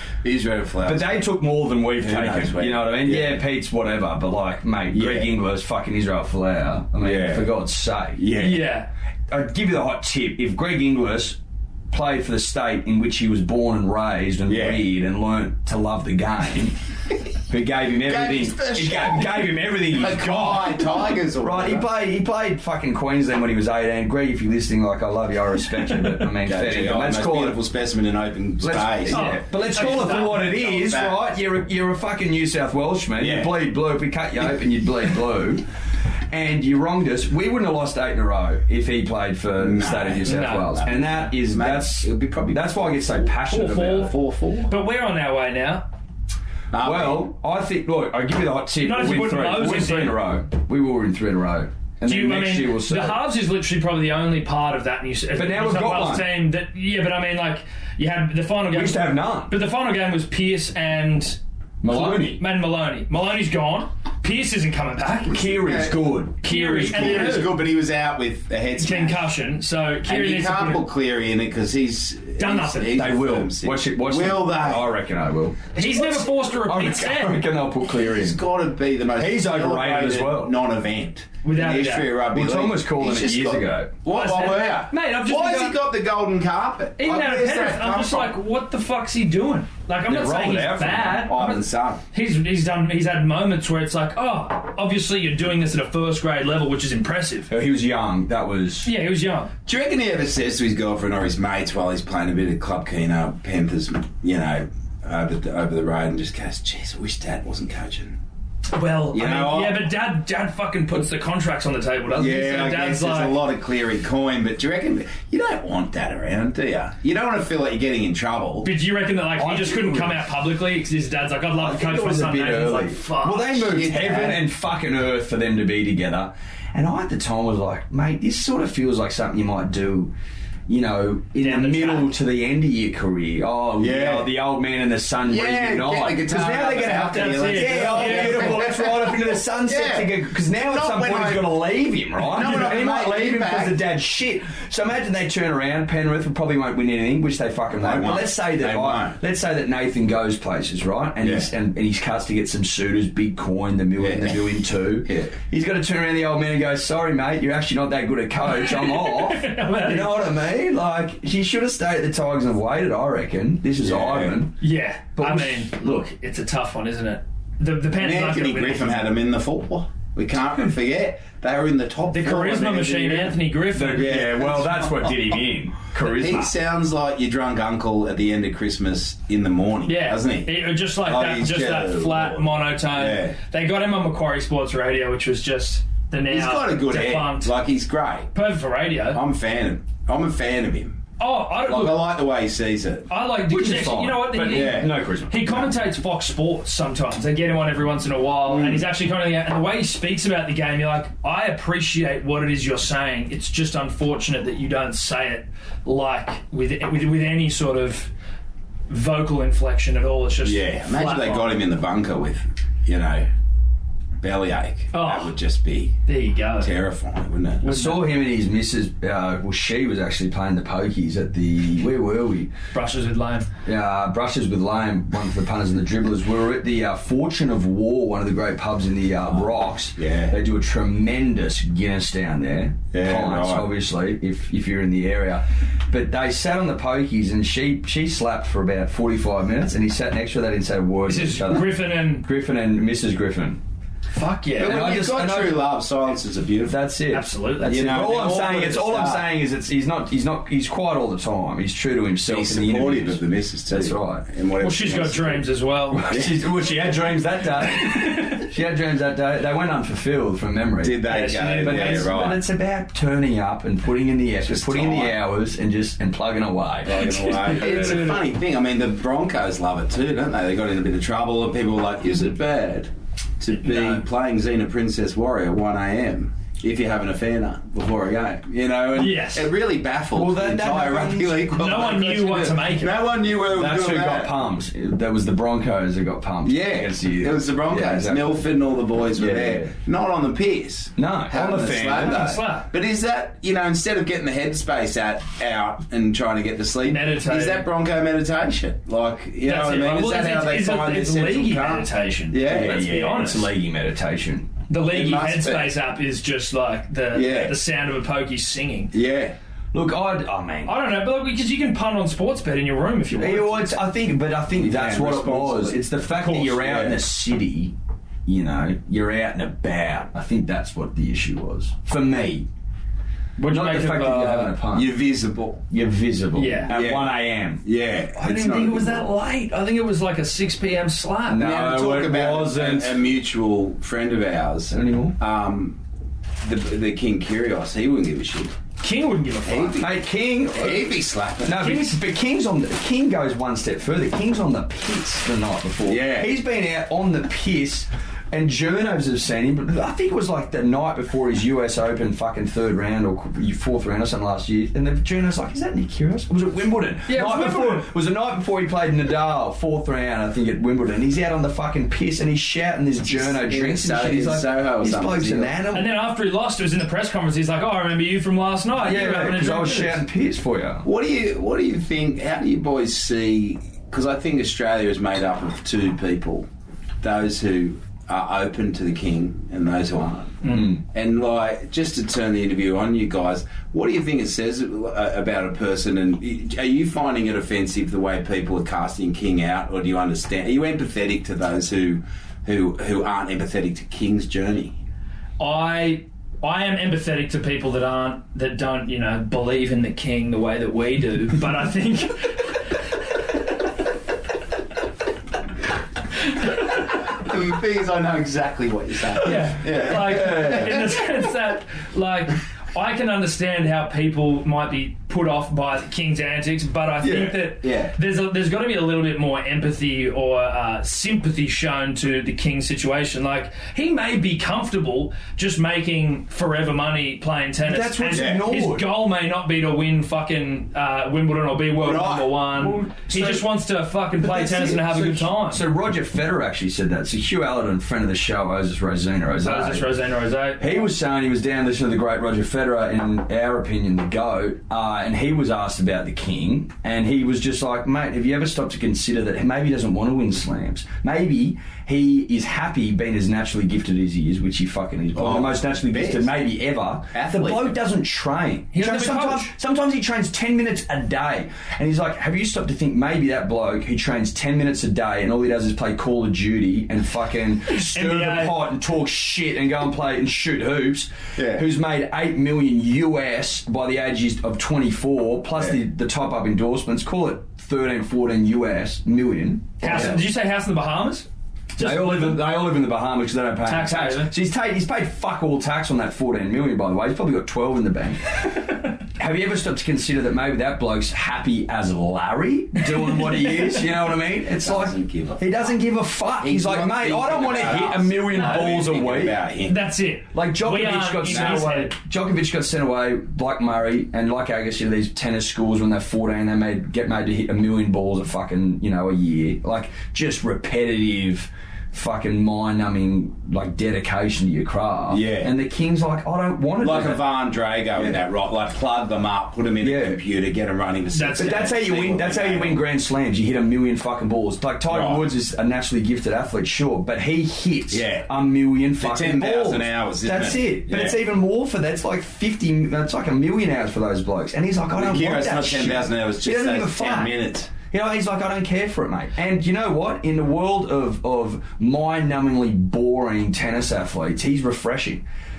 Israel Flowers. But they took more than we've Yeah, that's taken. right. You know what I mean? Yeah. Yeah. Pete's whatever, but like, mate, Greg Yeah. Inglis, fucking Israel Folau. I mean, Yeah. for God's sake. yeah. yeah. I'd give you the hot tip. If Greg Inglis played for the state in which he was born and raised and Yeah. reared and learnt to love the game, who gave him everything. special. he gave, gave him everything he's got. God, Tigers or Right, he whatever. played. He played fucking Queensland when he was eighteen. Greg, if you're listening, like I love you, I respect you, but I mean, Yeah, fair gee, dinkum. I'm let's the most call it. beautiful specimen in open Let's, space. yeah. Oh, But let's call it for what it is, Back. right? You're a, you're a fucking New South Welshman. You Yeah. bleed blue. If we cut you open, you'd bleed blue. And you wronged us. We wouldn't have lost eight in a row if he played for the state of New South no, Wales. And that is Mate, that's it'll be probably- that's why I get so passionate Four, about it. Four four. But we're on our way now. Aren't we? Well, I think look, I'll give you the hot tip. Not if we'll you win put three. Moses We'll win three in a row. We will win three in a row. And Do then you, I next mean, year we'll see. the halves is literally probably the only part of that new. But now New we've South got Wales one. team that yeah, but I mean like you had the final game. used to have none. But the final game was Pierce and Maloney. Man Maloney. Maloney's gone. Pierce isn't coming back. Kiri's good. Kiri's and Cleary then was who? good, but he was out with a head smash. concussion. So And Kiri you needs to can't put put Cleary in it because he's Done he's- nothing. he's They a will. firm six. Watch it. Watch Will them. they? I reckon I will. He's never forced a I repeat reckon, I set. reckon they'll put Cleary It's in. got to be the most He's overrated as celebrated well. Non-event Without in a the history doubt. of rugby. Well, Tom league. was calling He's it just years got- ago. What? Why Why is were that? you? Mate, I've just Why has been he going- got the golden carpet? Even Like, out of where's Penrith, that I'm come just from? like, what the fuck's he doing? Like, I'm not saying rolled he's out for him. bad. Ivan Sun. He's, he's done. He's had moments where it's like, oh, obviously you're doing this at a first grade level, which is impressive. He was young. That was. Yeah, he was young. Do you reckon he ever says to his girlfriend or his mates while he's playing a bit of club keno Panthers, you know, over the, over the road and just goes, "Jeez, I wish Dad wasn't coaching." Well, You I mean, know what? yeah, but dad, dad fucking puts the contracts on the table, doesn't he? Yeah, So I dad's guess like, there's a lot of Cleary coin, but do you reckon you don't want that around, do you? You don't want to feel like you're getting in trouble. But do you reckon that like I he just think couldn't it come was- out publicly because his dad's like, I'd I love to think coach it my was a son. bit Nathan. He's early. like, fuck. well, they moved shit, heaven Dad. and fucking earth for them to be together. And I at the time was like, mate, this sort of feels like something you might do, you know, in Down the, the middle track. to the end of your career. Oh, Yeah. yeah, the old man and the sun Yeah, reunite. get the Because guitar now out they're going to the have to. back, that's it. Yeah, oh, Yeah. beautiful. Let's ride off into the Yeah. sunset Because now at Not some when point I- he's got to leave him, right? Not when I and he might made leave him it because back. the dad's shit. So imagine they turn around. Penrith probably won't win anything, which they fucking won't. But won't. let's say that They I- won't. let's say that Nathan goes places, right? And Yeah. he's and, and he cuts to get some suitors, big coin, the million, Yeah. the million two. Yeah. He's got to turn around to the old man and go, "Sorry, mate, you're actually not that good a coach. I'm off." you know what I mean? Like he should have stayed at the Tigers and waited. I reckon this is Yeah. Ivan. yeah, But I we- mean, look, it's a tough one, isn't it? The the Panthers aren't Anthony going to win. Griffin it. had him in the football. We can't forget they were in the top. Hmm. The four of charisma machine, Griffin. Anthony Griffin. Yeah. well, that's what did him in. He sounds like your drunk uncle at the end of Christmas in the morning, Yeah, doesn't he? It- just like Oh, that, he's just that just- flat monotone. Yeah. They got him on Macquarie Sports Radio, which was just the now He's got a good defunct. head. Like he's great. perfect for radio. I'm a fan. Of, I'm a fan of him. oh, I don't. Like I Look, like the way he sees it. I like. Which is actually, fine. You know what? But He- yeah. No charisma. He commentates Fox Sports sometimes. They get him on every once in a while, and he's actually kind of and the way he speaks about the game, you're like, I appreciate what it is you're saying. It's just unfortunate that you don't say it like with with, with any sort of vocal inflection at all. It's just Yeah, imagine they flatline. got him in the bunker with, you know, bellyache. Oh. That would just be There you go. terrifying, wouldn't it? I saw him and his missus. Uh, well, she was actually playing the pokies at the. Where were we? Brushes with lame. uh, brushes with lame, one for the punters and the dribblers. We were at the uh, Fortune of War, one of the great pubs in the uh, Rocks. Ah, Yeah. They do a tremendous Guinness down there. Yeah, Pints, right. obviously, if, if you're in the area. But they sat on the pokies and she, she slapped for about 45 minutes and he sat next to her. They didn't say a word to This each is other. Griffin and Griffin and Mrs. Griffin. fuck yeah. But I when you've just- got and I- true love, silences are beautiful. That's it. Absolutely. That's You it. know, all they're I'm all saying good at is the all I'm start. saying is it's he's not he's not he's quiet all the time. He's true to himself. He's in the supportive interviews. of the missus too. That's right. And whatever Well, she's she got wants to dreams do. as well. She's, well, she had dreams that day. she had dreams that day. They went unfulfilled from memory. Did they Yeah, she go? did. But, yeah, it's, but right. it's about turning up and putting in the effort, Just putting in the time. hours, and just and plugging away. It's, it's a funny thing. I mean, the Broncos love it too, don't they? They got in a bit of trouble, and people were like, "Is it bad to be playing Xena Princess Warrior 1 a.m. if you're having a fan before a game?" You know, and Yes. it really baffled Well, the that- that entire happens. rugby league. No one knew what to make of it. No one knew where we were That's who doing got that. pumped. That was the Broncos that got pumped. Yeah, Against the- it was the Broncos. Yeah, exactly. Milford and all the boys were Yeah. there, not on the piss. No, Having on the a fan. slap, Having a though. slap. But is that you know instead of getting the headspace out out and trying to get to sleep, Meditate. is that Bronco meditation? Like you That's know what I mean? Well, is that it's, how they it's, find it's, their central league calm? meditation. Yeah, Yeah, let's yeah, be honest. It's league meditation. The league must be. headspace app is just like the Yeah. the sound of a pokey singing. Yeah. Look, I'd, oh, I mean, I don't know, but because you can punt on sports bet in your room if you want. Yeah, well, it's, I think, but I think that's can, what it was. responsibly. It's the fact Of that you're course, out in yeah. the city, you know, you're out and about. I think that's what the issue was for me. What'd you Not make the fact of, that you're uh, having a punt. You're visible. You're visible Yeah. at Yeah. 1 a.m. Yeah. I didn't think it was that late. I think it was like a 6 p.m. slap. No. Now to talk it about wasn't. Uh, A, a mutual friend of ours. Anymore? Um, the, the King Kyrgios, he wouldn't give a shit. King wouldn't give a He'd fuck. be, Hey, King. he'd be slapping. No, but, King's- but King's on the King goes one step further. King's on the piss the night before. Yeah. he's been out on the piss, and journos have seen him. But I think it was like the night before his US Open fucking third round or fourth round or something last year. And the journos like, is that Nick Kyrgios? Or Was it Wimbledon? Yeah, it night was before, Wimbledon. it was the night before he played Nadal fourth round. I think at Wimbledon. He's out on the fucking piss and he's shouting this journo in drinks and So- shit. He's in like, Soho or this something, bloke's is an he? animal. And then after he lost, it was in the press conference. He's like, "Oh, I remember you from last night. You were yeah, having a because I was drink with us." shouting piss for you. What do you What do you think? How do you boys see? Because I think Australia is made up of two people: those who are open to the king and those who aren't. Hmm. Mm. And like, just to turn the interview on you guys, what do you think it says uh, about a person? And y- are you finding it offensive the way people are casting King out, or do you understand? Are you empathetic to those who who who aren't empathetic to King's journey? I I am empathetic to people that aren't that don't you know believe in the king the way that we do. But I think the thing is, I know exactly what you're saying. yeah, like in the sense that like I can understand how people might be put off by the king's antics, but I think Yeah, that yeah. there's a, there's got to be a little bit more empathy or uh, sympathy shown to the king's situation. Like he may be comfortable just making forever money playing tennis. That's what's and His ignored. goal may not be to win fucking uh, Wimbledon or be world Right. number one. Well, he so- just wants to fucking play That's tennis it. and have So- a good time. So Roger Federer actually said that. So Hugh Allerton, friend of the show, Osis Rosina, Ozzy. that was just Rosanna Rosé. He was saying he was down listening to the great Roger Federer, in our opinion, the GOAT, uh, and he was asked about the King, and he was just like, mate, have you ever stopped to consider that maybe he doesn't want to win slams? Maybe he is happy being as naturally gifted as he is, which he fucking is, probably the most naturally best. gifted maybe ever. The Athlete. bloke doesn't train. He doesn't have a sometimes, coach. sometimes he trains 10 minutes a day, and he's like, have you stopped to think maybe that bloke who trains 10 minutes a day and all he does is play Call of Duty and fucking stir NBA. the pot and talk shit and go and play and shoot hoops, Yeah. who's made eight million US by the age of 24, plus Yeah. the, the top up endorsements, call it 13, 14 US million. House, Yeah. Did you say House in the Bahamas? They all, live in, they all live in the Bahamas because they don't pay Tax any tax. haven. So he's, ta- he's paid fuck all tax on that 14 million, by the way. He's probably got 12 in the bank. Have you ever stopped to consider that maybe that bloke's happy as Larry doing what he is? You know what I mean? It's doesn't like give a he doesn't give a fuck. He's, He's like, not mate, I don't thinking want to about hit a us. million No, balls a thinking week. about him. That's it. Like We Djokovic aren't got in sent his away. head. Djokovic got sent away like Murray and like Agassi to these tennis schools when they're 14, they made get made to hit a million balls a fucking you know a year. Like just repetitive, fucking mind numbing like dedication to your craft. Yeah. And the King's like, I don't want to Like do a that. Van Drago in that rock, like plug them up, put them in Yeah. a computer, get them running. For That's- But that's how you See win. what That's they how you do. win grand slams. You hit a million fucking balls. Like Tiger Right. Woods is a naturally gifted athlete, sure, but he hits Yeah. a million fucking 10,000 balls. hours, isn't that's it? it. But Yeah. it's even more for that. It's like fifty. That's like a million hours for those blokes. And he's like, I don't Kira, want it's that not shit. 10,000 hours, He just doesn't give a those 10 fuck. minutes. You know, he's like, I don't care for it, mate. And you know what? In the world of, of mind-numbingly boring tennis athletes, he's refreshing.